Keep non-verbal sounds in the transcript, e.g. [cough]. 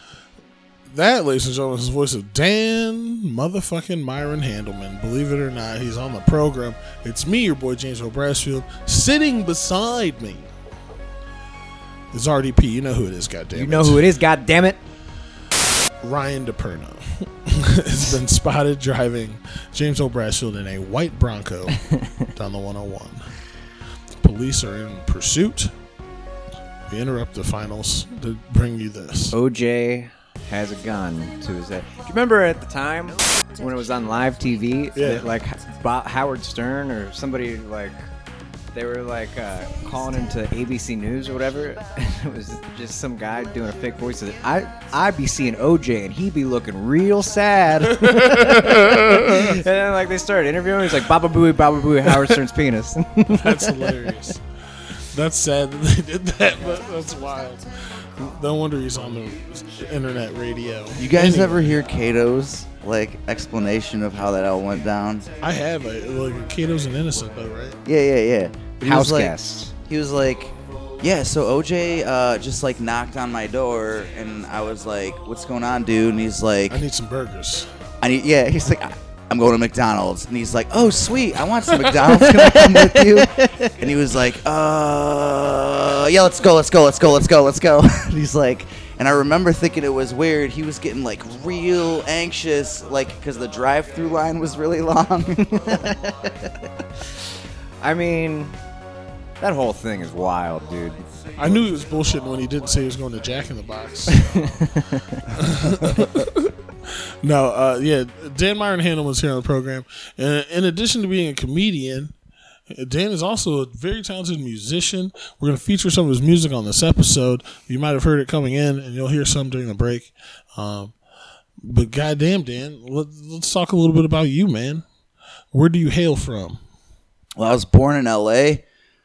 That, ladies and gentlemen, is the voice of Dan motherfucking Myron Handelman. Believe it or not, he's on the program. It's me, your boy James O'Brasfield. Sitting beside me is RDP. You know who it is, goddamn You know who it is, God damn it! Ryan DePerno [laughs] has been spotted driving James O'Brasfield in a white [laughs] Bronco down the 101. Police are in pursuit. We interrupt the finals to bring you this. OJ has a gun to his head. Do you remember at the time when it was on live TV? Yeah. that, like Bo- Howard Stern or somebody like they were like uh, calling into ABC News or whatever. [laughs] And it was just some guy doing a fake voice. That I I'd be seeing OJ and he'd be looking real sad. [laughs] and then like they started interviewing. He's like Baba Booey, Baba Booey, Howard Stern's penis. [laughs] That's hilarious. That's sad that they did that, but that's wild. No wonder he's on the internet radio. You guys Anyway, ever hear Cato's like explanation of how that all went down? I have a like Kato's an innocent though, right? Yeah, yeah, yeah. But he was House like- guests. He was like, "Yeah, so OJ uh, just like knocked on my door, and I was like, what's going on, dude?'" And he's like, I need some burgers. "I need, yeah." He's like, I- "I'm going to McDonald's," and he's like, "Oh, sweet, I want some McDonald's. Can I come with you?" And he was like, "Uh, yeah, let's go, let's go, let's go, let's go, let's go." [laughs] and he's like. And I remember thinking it was weird. He was getting like real anxious, like because the drive-through line was really long. [laughs] I mean, that whole thing is wild, dude. I knew he was bullshitting when he didn't say he was going to Jack in [laughs] the Box. [laughs] no, uh, yeah, Dan Myron Handelman's here on the program. And in addition to being a comedian, Dan is also a very talented musician. We're going to feature some of his music on this episode. You might have heard it coming in, and you'll hear some during the break. Um, but goddamn, Dan, let, let's talk a little bit about you, man. Where do you hail from? Well, I was born in LA,